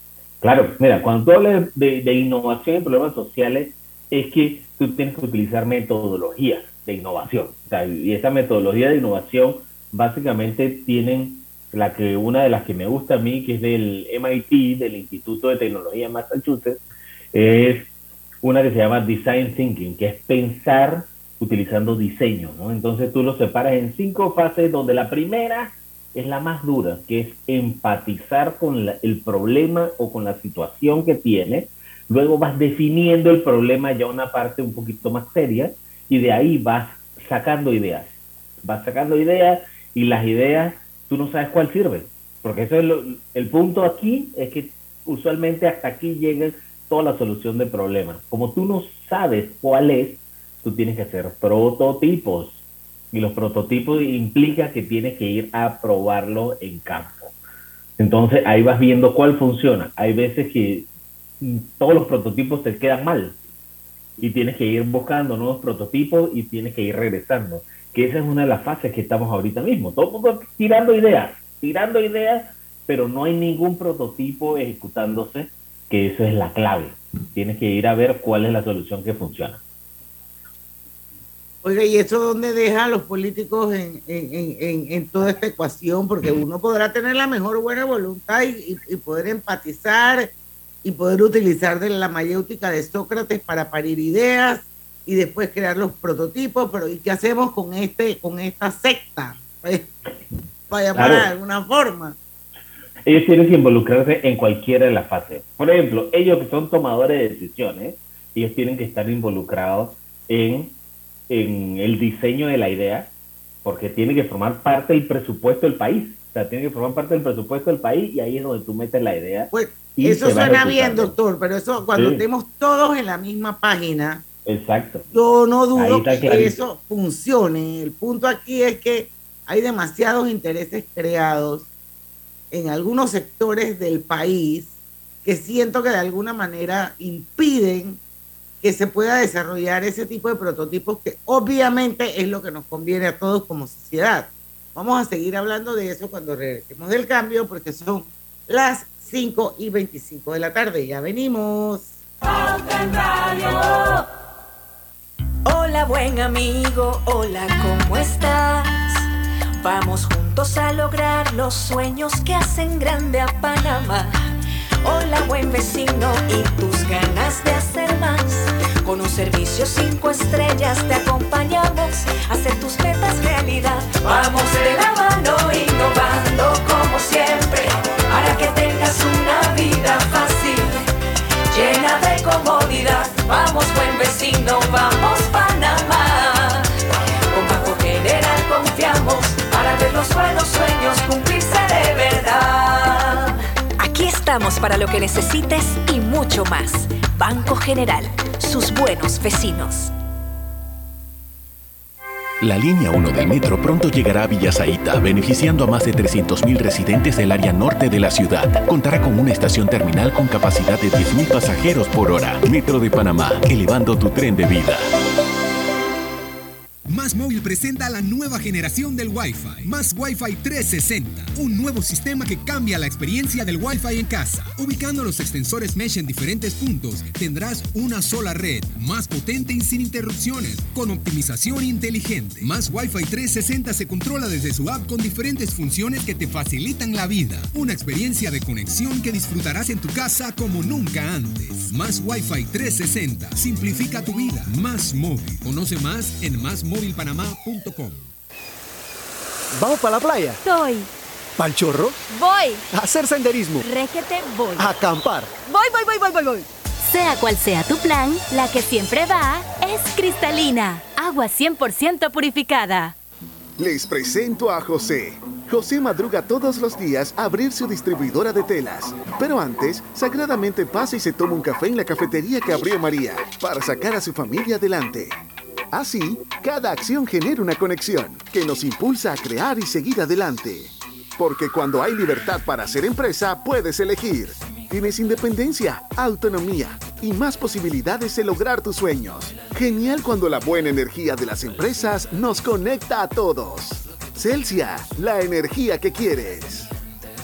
Claro, mira, cuando tú hablas de, innovación en problemas sociales, es que tú tienes que utilizar metodologías de innovación. y esa metodología de innovación básicamente tienen la que una de las que me gusta a mí, que es del MIT, del Instituto de Tecnología de Massachusetts, es una que se llama Design Thinking, que es pensar utilizando diseño, ¿no? Entonces tú lo separas en cinco fases, donde la primera es la más dura, que es empatizar con el problema o con la situación que tiene. Luego vas definiendo el problema ya una parte un poquito más seria y de ahí vas sacando ideas. Vas sacando ideas y las ideas tú no sabes cuál sirve. Porque eso es el punto aquí, es que usualmente hasta aquí llega toda la solución de problemas. Como tú no sabes cuál es, tú tienes que hacer prototipos. Y los prototipos implica que tienes que ir a probarlo en campo. Entonces ahí vas viendo cuál funciona. Hay veces que todos los prototipos te quedan mal y tienes que ir buscando nuevos prototipos y tienes que ir regresando que esa es una de las fases que estamos ahorita mismo. Todo el mundo tirando ideas, tirando ideas, pero no hay ningún prototipo ejecutándose, que eso es la clave. Tienes que ir a ver cuál es la solución que funciona. Oiga, ¿y eso dónde deja a los políticos en, en, en, toda esta ecuación? Porque uno podrá tener la mejor buena voluntad y, y poder empatizar y poder utilizar de la mayéutica de Sócrates para parir ideas y después crear los prototipos, pero ¿y qué hacemos con este, con esta secta? Pues, para llamar de alguna forma. Ellos tienen que involucrarse en cualquiera de las fases. Por ejemplo, ellos que son tomadores de decisiones, ellos tienen que estar involucrados en en el diseño de la idea, porque tiene que formar parte del presupuesto del país. O sea, tiene que formar parte del presupuesto del país y ahí es donde tú metes la idea. Pues, eso suena bien, doctor, pero eso cuando Sí. estemos todos en la misma página, Exacto. yo no dudo que clarito. eso funcione. El punto aquí es que hay demasiados intereses creados en algunos sectores del país que siento que de alguna manera impiden que se pueda desarrollar ese tipo de prototipos que obviamente es lo que nos conviene a todos como sociedad. Vamos a seguir hablando de eso cuando regresemos del cambio porque son las 5 y 25 de la tarde. Ya venimos. Hola buen amigo, hola, ¿cómo estás? Vamos juntos a lograr los sueños que hacen grande a Panamá. Hola buen vecino y tus ganas de hacer más. Con un servicio cinco estrellas te acompañamos a hacer tus metas realidad. Vamos de la mano innovando como siempre para que tengas una vida fácil llena de comodidad. Vamos, buen vecino, vamos, Panamá. Para lo que necesites y mucho más. Banco General, sus buenos vecinos. La línea 1 del metro pronto llegará a Villasaita, beneficiando a más de 300.000 residentes del área norte de la ciudad. Contará con una estación terminal con capacidad de 10.000 pasajeros por hora. Metro de Panamá, elevando tu tren de vida. Más Móvil presenta la nueva generación del Wi-Fi. Más Wi-Fi 360. Un nuevo sistema que cambia la experiencia del Wi-Fi en casa. Ubicando los extensores Mesh en diferentes puntos, tendrás una sola red, más potente y sin interrupciones, con optimización inteligente. Más Wi-Fi 360 se controla desde su app con diferentes funciones que te facilitan la vida. Una experiencia de conexión que disfrutarás en tu casa como nunca antes. Más Wi-Fi 360. Simplifica tu vida. Más móvil. Conoce más en ¿Vamos para la playa? Soy. ¿Pal chorro? Voy. ¿A hacer senderismo? Réquete, voy. ¿A acampar? Voy, voy, voy, voy, voy, voy. Sea cual sea tu plan, la que siempre va es cristalina. Agua 100% purificada. Les presento a José. José madruga todos los días a abrir su distribuidora de telas. Pero antes, sagradamente pasa y se toma un café en la cafetería que abrió María para sacar a su familia adelante. Así, cada acción genera una conexión que nos impulsa a crear y seguir adelante. Porque cuando hay libertad para hacer empresa, puedes elegir. Tienes independencia, autonomía y más posibilidades de lograr tus sueños. Genial cuando la buena energía de las empresas nos conecta a todos. Celsia, la energía que quieres.